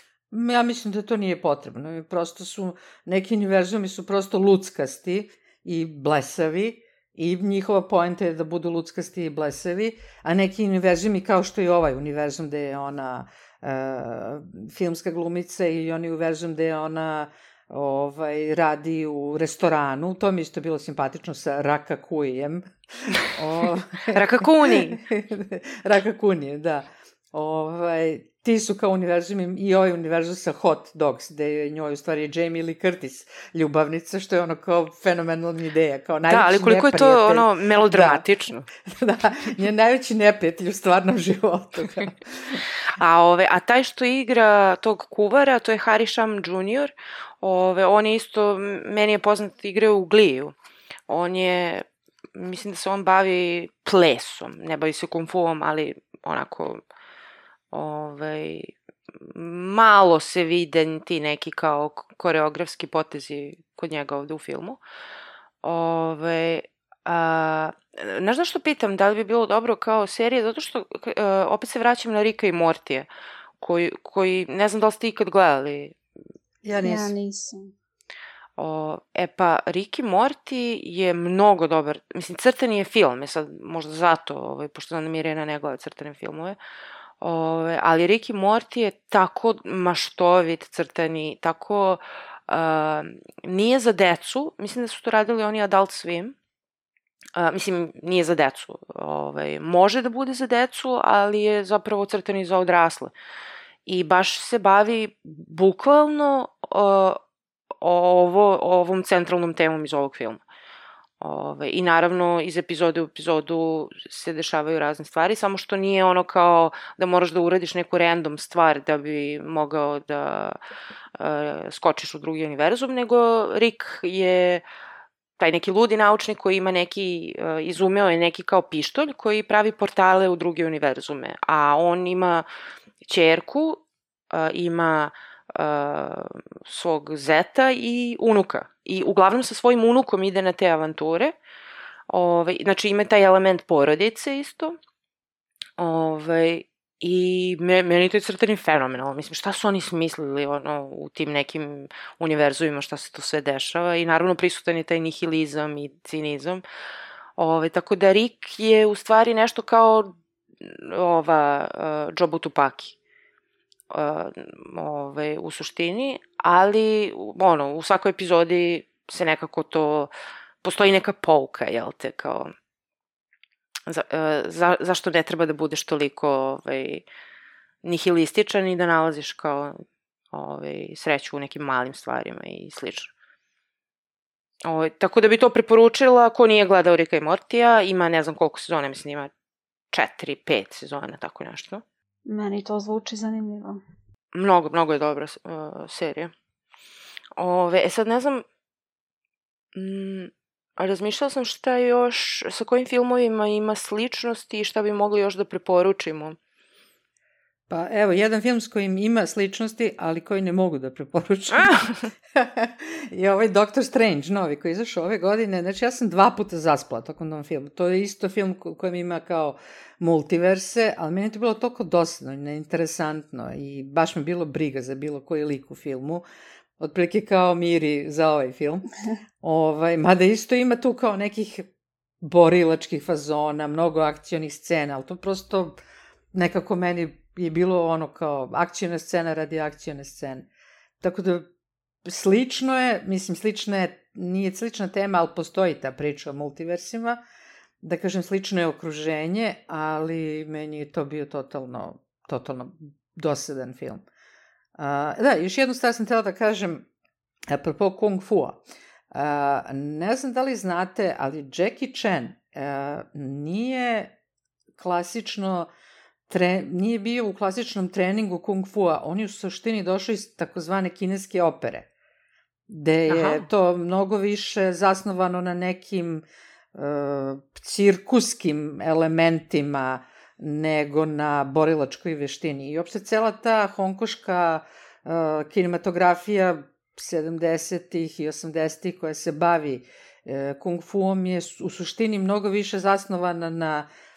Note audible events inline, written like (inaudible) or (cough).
Ja mislim da to nije potrebno. Prosto su, neki univerzumi su prosto luckasti i blesavi i njihova poenta je da budu luckasti i blesavi, a neki univerzumi kao što je ovaj univerzum gde je ona filmska glumica i oni univerzum gde je ona ovaj, radi u restoranu, to mi isto bilo simpatično sa Rakakuijem. (laughs) o... Rakakuni! (laughs) Rakakuni, da. Ovaj, ti su kao univerzum i ovaj univerzum sa Hot Dogs, gde je njoj u stvari Jamie Lee Curtis ljubavnica, što je ono kao fenomenalna ideja, kao najveći Da, ali koliko je to ono melodramatično. (laughs) Da, da njen najveći neprijatelj u stvarnom životu. a, ove, a taj što igra tog kuvara, to je Harry Sham Jr., ove, on je isto, meni je poznat igra u Gliju. On je, mislim da se on bavi plesom, ne bavi se kung fuom, ali onako ovaj, malo se vide ti neki kao koreografski potezi kod njega ovde u filmu. Ove, a, znaš zašto pitam da li bi bilo dobro kao serija? Zato što a, opet se vraćam na Rika i Mortije, koji, koji ne znam da li ste ikad gledali. Ja nisam. Ja nisam. O, e pa, Rick i Morty je mnogo dobar, mislim, crtani je film, je sad možda zato, ovaj, pošto mi Irena ne gleda crtane filmove, Ove, ali Rick i Morty je tako maštovit crtani, tako uh, nije za decu, mislim da su to radili oni Adult Swim, uh, mislim nije za decu, ovaj, može da bude za decu, ali je zapravo crtani za odrasle. I baš se bavi bukvalno uh, ovo, ovom centralnom temom iz ovog filma. Ove, I naravno iz epizode u epizodu se dešavaju razne stvari, samo što nije ono kao da moraš da uradiš neku random stvar da bi mogao da uh, skočiš u drugi univerzum, nego Rick je taj neki ludi naučnik koji ima neki, uh, izumeo je neki kao pištolj koji pravi portale u druge univerzume, a on ima čerku, uh, ima svog zeta i unuka. I uglavnom sa svojim unukom ide na te avanture. Ove, znači ima taj element porodice isto. Ove, I me, meni to je crtani fenomenalno. Mislim, šta su oni smislili ono, u tim nekim univerzumima, šta se to sve dešava. I naravno prisutan je taj nihilizam i cinizam. Ove, tako da Rick je u stvari nešto kao ova uh, Jobu Tupaki. Uh, ovaj, u suštini, ali ono, u svakoj epizodi se nekako to, postoji neka pouka, jel te, kao za, uh, za, zašto ne treba da budeš toliko ovaj, nihilističan i da nalaziš kao ovaj, sreću u nekim malim stvarima i slično. Ovaj, tako da bi to preporučila ko nije gledao Rika i Mortija, ima ne znam koliko sezona, mislim ima četiri, pet sezona, tako nešto. Meni to zvuči zanimljivo. Mnogo, mnogo je dobra uh, serija. Ove, e sad ne znam, mm, razmišljala sam šta još, sa kojim filmovima ima sličnosti i šta bi mogli još da preporučimo. Pa evo, jedan film s kojim ima sličnosti, ali koji ne mogu da preporučim. (laughs) je ovaj Doctor Strange, novi, koji je izašao ove godine. Znači, ja sam dva puta zaspala tokom tom filmu. To je isto film kojem ima kao multiverse, ali meni je to bilo toliko dosadno i neinteresantno i baš mi bilo briga za bilo koji lik u filmu. Otprilike kao miri za ovaj film. (laughs) ovaj, mada isto ima tu kao nekih borilačkih fazona, mnogo akcionih scena, ali to prosto nekako meni je bilo ono kao akcijna scena radi akcijne scene. Tako da slično je, mislim slično je, nije slična tema, ali postoji ta priča o multiversima, da kažem slično je okruženje, ali meni je to bio totalno, totalno dosadan film. Uh, da, još jednu stvar sam htela da kažem, apropo Kung Fu-a. Uh, ne znam da li znate, ali Jackie Chan uh, nije klasično tre, nije bio u klasičnom treningu kung fu-a, on je u suštini došao iz takozvane kineske opere, gde je Aha. to mnogo više zasnovano na nekim uh, cirkuskim elementima nego na borilačkoj veštini. I uopšte cela ta honkoška uh, kinematografija 70-ih i 80-ih koja se bavi uh, kung fuom je u suštini mnogo više zasnovana na